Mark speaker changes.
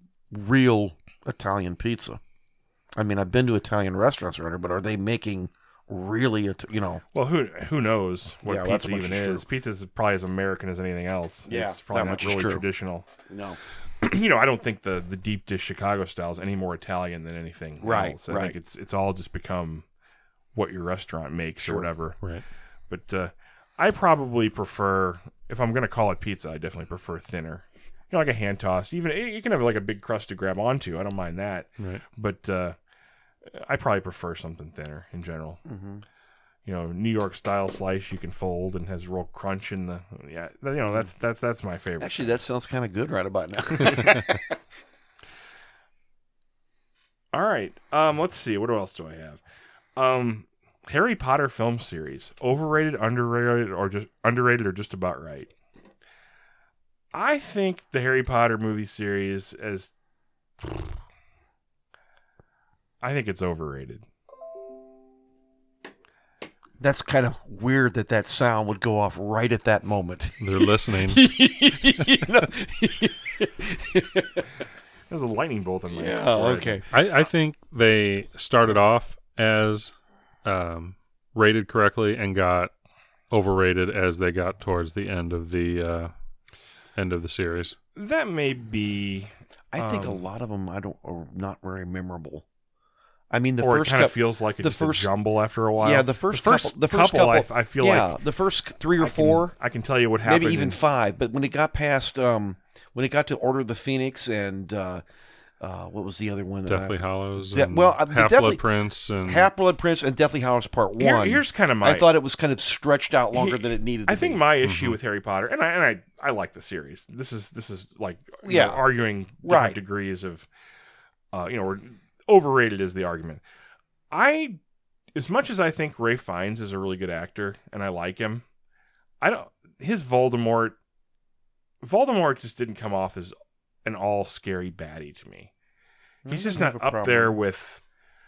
Speaker 1: real Italian pizza. I mean, I've been to Italian restaurants around here, but are they making really, It- you know?
Speaker 2: Well, who who knows what
Speaker 1: Yeah, well, that's
Speaker 2: pizza
Speaker 1: much
Speaker 2: even
Speaker 1: is
Speaker 2: is? Pizza is probably as American as anything else.
Speaker 1: Yeah,
Speaker 2: it's probably
Speaker 1: that
Speaker 2: not
Speaker 1: much is
Speaker 2: really
Speaker 1: true.
Speaker 2: traditional.
Speaker 1: No.
Speaker 2: you know, I don't think the the deep dish Chicago style is any more Italian than anything
Speaker 1: Right,
Speaker 2: else. I
Speaker 1: right.
Speaker 2: think it's it's all just become what your restaurant makes
Speaker 1: Sure.
Speaker 2: or whatever.
Speaker 3: Right.
Speaker 2: But uh, I probably prefer if I'm going to call it pizza, I definitely prefer thinner. You know, like a hand tossed. Even eh, you can have like a big crust to grab onto. I don't mind that,
Speaker 3: Right.
Speaker 2: but uh, I probably prefer something thinner in general.
Speaker 1: hmm
Speaker 2: you know New York style slice you can fold and has real crunch in the yeah you know that's that's that's my favorite.
Speaker 1: Actually, that sounds kind of good right about now.
Speaker 2: all right. Um, let's see what else do I have? Um, Harry Potter film series overrated, underrated, or just underrated or just about right. I think the Harry Potter movie series as I think it's overrated.
Speaker 1: That's kind of weird that that sound would go off right at that moment.
Speaker 3: They're listening.
Speaker 1: You know?
Speaker 2: There's a lightning bolt in my
Speaker 1: yeah.
Speaker 2: forehead.
Speaker 1: Okay.
Speaker 3: I, I think they started off as um, rated correctly and got overrated as they got towards the end of the uh, end of the series.
Speaker 2: That may be
Speaker 1: I think a
Speaker 2: Um,
Speaker 1: lot of them I don't are not very memorable. I mean, the
Speaker 2: or it
Speaker 1: first
Speaker 2: kind
Speaker 1: cou-
Speaker 2: of feels like it's
Speaker 1: the
Speaker 2: just a
Speaker 1: firf-
Speaker 2: jumble after a while.
Speaker 1: yeah, the first, couple, the first
Speaker 2: couple,
Speaker 1: couple,
Speaker 2: I, I feel
Speaker 1: yeah,
Speaker 2: like
Speaker 1: the first three or
Speaker 2: I can-
Speaker 1: four.
Speaker 2: I can tell you what happened.
Speaker 1: maybe even
Speaker 2: in-
Speaker 1: five. But when it got past, um, when it got to Order of the Phoenix and uh, uh, what was the other one? that I-
Speaker 3: Deathly Hollows.
Speaker 1: That-
Speaker 3: and
Speaker 1: well, uh, the
Speaker 3: Half
Speaker 1: Deathly-
Speaker 3: Blood Prince and
Speaker 1: Half Blood Prince and Deathly Hallows Part One.
Speaker 2: Here- here's kind of my.
Speaker 1: I thought it was kind of stretched out longer
Speaker 2: He-
Speaker 1: than it needed. to
Speaker 2: I think
Speaker 1: be.
Speaker 2: my issue with Harry Potter, and I and I, I like the series. This is this is like you
Speaker 1: Yeah.
Speaker 2: know, arguing different
Speaker 1: Right.
Speaker 2: degrees of, uh, you know, or- overrated is the argument. I, as much as I think Ray Fiennes is a really good actor and I like him, I don't his Voldemort. Voldemort just didn't come off as an all scary baddie to me.
Speaker 1: Mm,
Speaker 2: He's just not up there with.